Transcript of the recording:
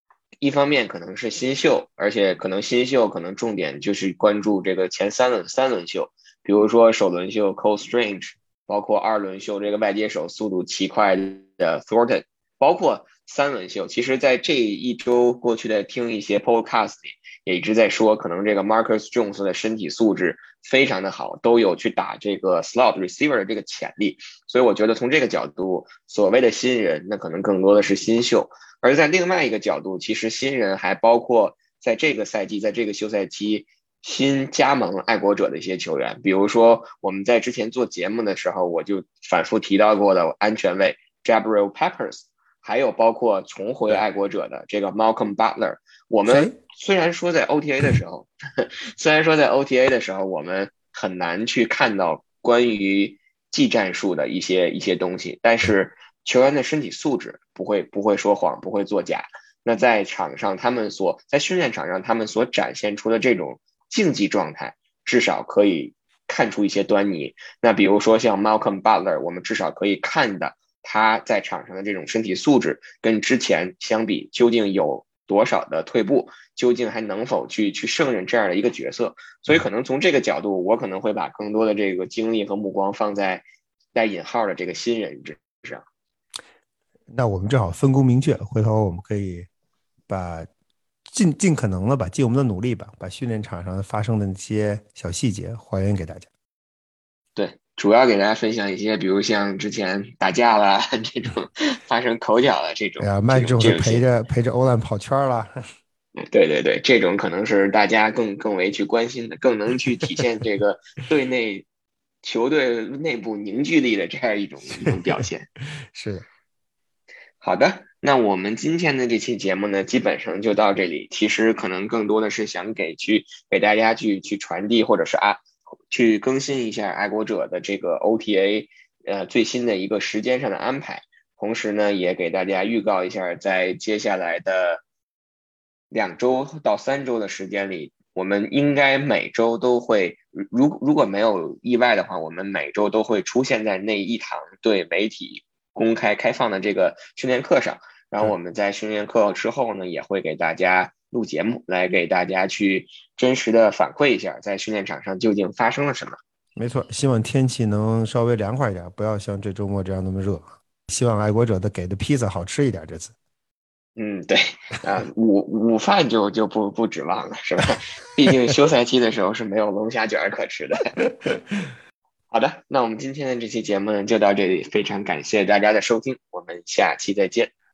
一方面可能是新秀，而且可能新秀可能重点就是关注这个前三轮三轮秀，比如说首轮秀 Cole Strange，包括二轮秀这个外接手速度奇快的 Thornton，包括三轮秀。其实，在这一周过去的听一些 Podcast 里。也一直在说，可能这个 Marcus Jones 的身体素质非常的好，都有去打这个 slot receiver 的这个潜力。所以我觉得从这个角度，所谓的新人，那可能更多的是新秀；而在另外一个角度，其实新人还包括在这个赛季，在这个休赛期新加盟爱国者的一些球员，比如说我们在之前做节目的时候，我就反复提到过的安全卫 Jabril Peppers，还有包括重回爱国者的这个 Malcolm Butler，我们。虽然说在 OTA 的时候，虽然说在 OTA 的时候，我们很难去看到关于技战术的一些一些东西，但是球员的身体素质不会不会说谎，不会作假。那在场上，他们所在训练场上，他们所展现出的这种竞技状态，至少可以看出一些端倪。那比如说像 Malcolm Butler，我们至少可以看的他在场上的这种身体素质，跟之前相比，究竟有多少的退步？究竟还能否去去胜任这样的一个角色？所以可能从这个角度，我可能会把更多的这个精力和目光放在带引号的这个新人之上。那我们正好分工明确，回头我们可以把尽尽可能的吧尽我们的努力吧，把训练场上发生的那些小细节还原给大家。对，主要给大家分享一些，比如像之前打架了 这种 发生口角了这种。哎呀，慢总是陪着陪着欧兰跑圈了。对对对，这种可能是大家更更为去关心的，更能去体现这个 队内球队内部凝聚力的这样一种一种表现。是，好的，那我们今天的这期节目呢，基本上就到这里。其实可能更多的是想给去给大家去去传递，或者是啊，去更新一下爱国者的这个 OTA 呃最新的一个时间上的安排，同时呢，也给大家预告一下在接下来的。两周到三周的时间里，我们应该每周都会，如如果没有意外的话，我们每周都会出现在那一堂对媒体公开开放的这个训练课上。然后我们在训练课之后呢，也会给大家录节目，来给大家去真实的反馈一下在训练场上究竟发生了什么。没错，希望天气能稍微凉快一点，不要像这周末这样那么热。希望爱国者的给的披萨好吃一点，这次。嗯，对，啊，午午饭就就不不指望了，是吧？毕竟休赛期的时候是没有龙虾卷可吃的。好的，那我们今天的这期节目呢就到这里，非常感谢大家的收听，我们下期再见。